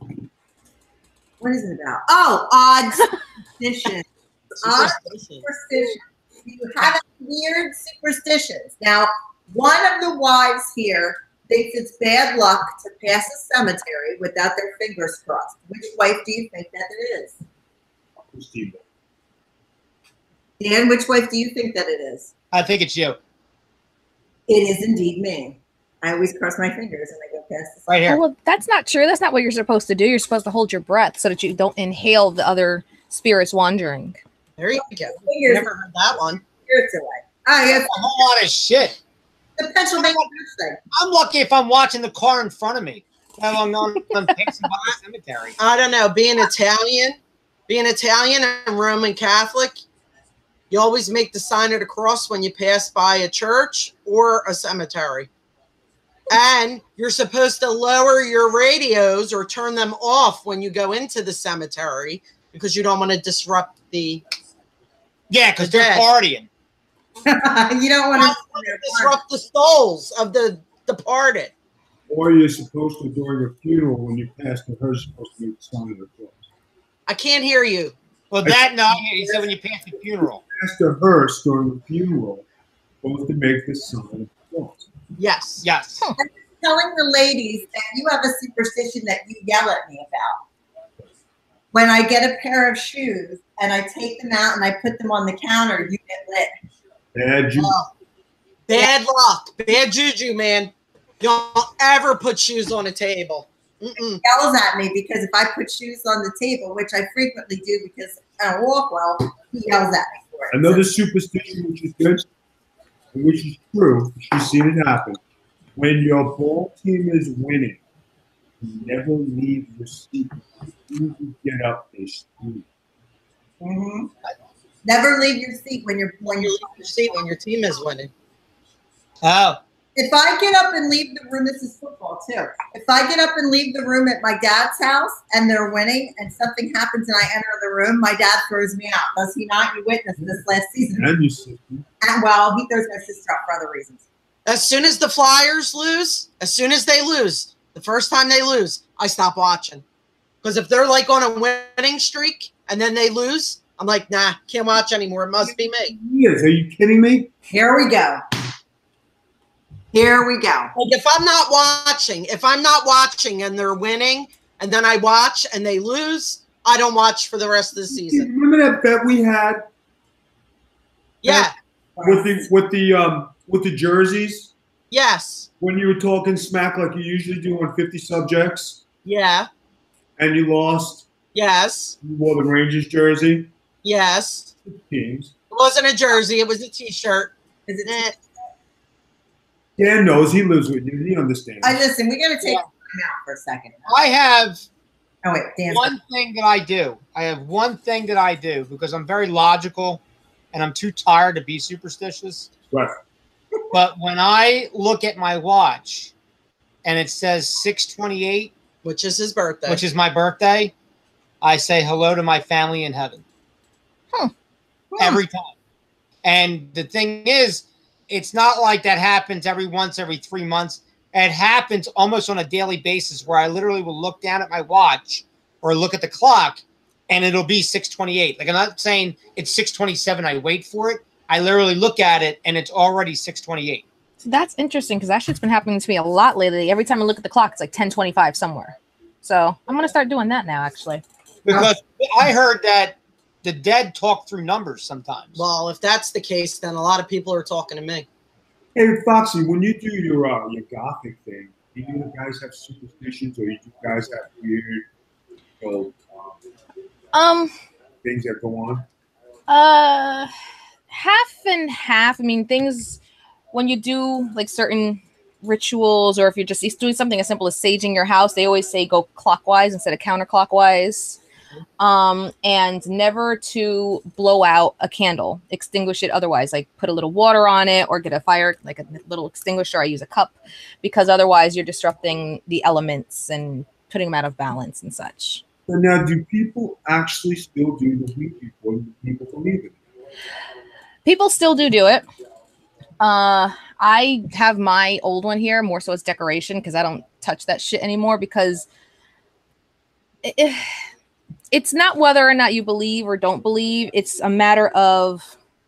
What is it about? Oh, odds superstition. Uh, Odds superstition. You have weird superstitions. Now, one of the wives here thinks it's bad luck to pass a cemetery without their fingers crossed. Which wife do you think that it is? Christine. Dan, which wife do you think that it is? I think it's you. It is indeed me. I always cross my fingers and I go past the Right Oh, here. well, that's not true. That's not what you're supposed to do. You're supposed to hold your breath so that you don't inhale the other spirits wandering. There you go. fingers Never heard that one. spirits away. I That's a whole lot of shit. Ah, the Pennsylvania Dutch thing. I'm lucky if I'm watching the car in front of me. Let alone I'm passing by a cemetery. I don't know. Being Italian, being Italian and Roman Catholic, you always make the sign of the cross when you pass by a church or a cemetery. And you're supposed to lower your radios or turn them off when you go into the cemetery because you don't want to disrupt the Yeah, because they're Yeah. partying. you don't want to. disrupt the souls of the departed. Or you're supposed to during a funeral when you pass the hearse, you're supposed to be the sign of the cross. I can't hear you. Well, that no, he said when you pass the funeral. Asked a hearse during the funeral, both to make the sign of the cross. Yes. Yes. telling the ladies that you have a superstition that you yell at me about. When I get a pair of shoes and I take them out and I put them on the counter, you get lit. Bad juju. Bad luck. Bad juju, man. Don't ever put shoes on a table. Mm-mm. Yells at me because if I put shoes on the table, which I frequently do because I don't walk well, he yells at me for it. Another superstition which is good, and which is true, you've seen it happen. When your ball team is winning, you never leave your seat. You get up, they scream. Mhm. Never leave your seat when you're when When you're. you leave your seat when your team is winning. Oh, If I get up and leave the room, this is football too. If I get up and leave the room at my dad's house and they're winning and something happens and I enter the room, my dad throws me out. Does he not? You witnessed this last season. And you sit there. And well, he throws my sister out for other reasons. As soon as the Flyers lose, as soon as they lose, the first time they lose, I stop watching. Because if they're like on a winning streak and then they lose, I'm like, nah, can't watch anymore. It must be me. Yes, are you kidding me? Here we go. Here we go. Like if I'm not watching, if I'm not watching and they're winning, and then I watch and they lose, I don't watch for the rest of the season. Remember that bet we had Yeah. with the with the um with the jerseys Yes. when you were talking smack like you usually do on 50 subjects Yeah. and you lost Yes. you wore the Rangers jersey Yes. teams It wasn't a jersey. It was a T-shirt. Is it- Eh, Dan knows he lives with you he understands I listen. We gotta take time out for a second. I have Oh wait, Dan. one thing that I do. I have one thing that I do because I'm very logical and I'm too tired to be superstitious. Right. But when I look at my watch and it says 628, which is his birthday. which is my birthday, I say hello to my family in heaven. Huh. Every time. And the thing is, it's not like that happens every once every three months. It happens almost on a daily basis where I literally will look down at my watch or look at the clock and it'll be 628. Like I'm not saying it's 627, I wait for it. I literally look at it and it's already 628. That's interesting because that shit's been happening to me a lot lately. Every time I look at the clock, it's like 10:25 somewhere. So I'm gonna start doing that now. Actually, Because I heard that the dead talk through numbers sometimes. well, if that's the case, then a lot of people are talking to me. hey Foxy when you do your uh, your gothic thing do you guys have superstitions or do you guys have weird you know, um, um, things that go on uh, half and half. I mean, things when you do like certain rituals, or if you're just doing something as simple as saging your house, they always say go clockwise instead of counterclockwise. Um, and never to blow out a candle, extinguish it otherwise, like put a little water on it or get a fire, like a little extinguisher. I use a cup because otherwise you're disrupting the elements and putting them out of balance and such. but now do people actually still do the week before the people believe it people still do do it uh i have my old one here more so it's decoration because i don't touch that shit anymore because i- i- it's not whether or not you believe or don't believe it's a matter of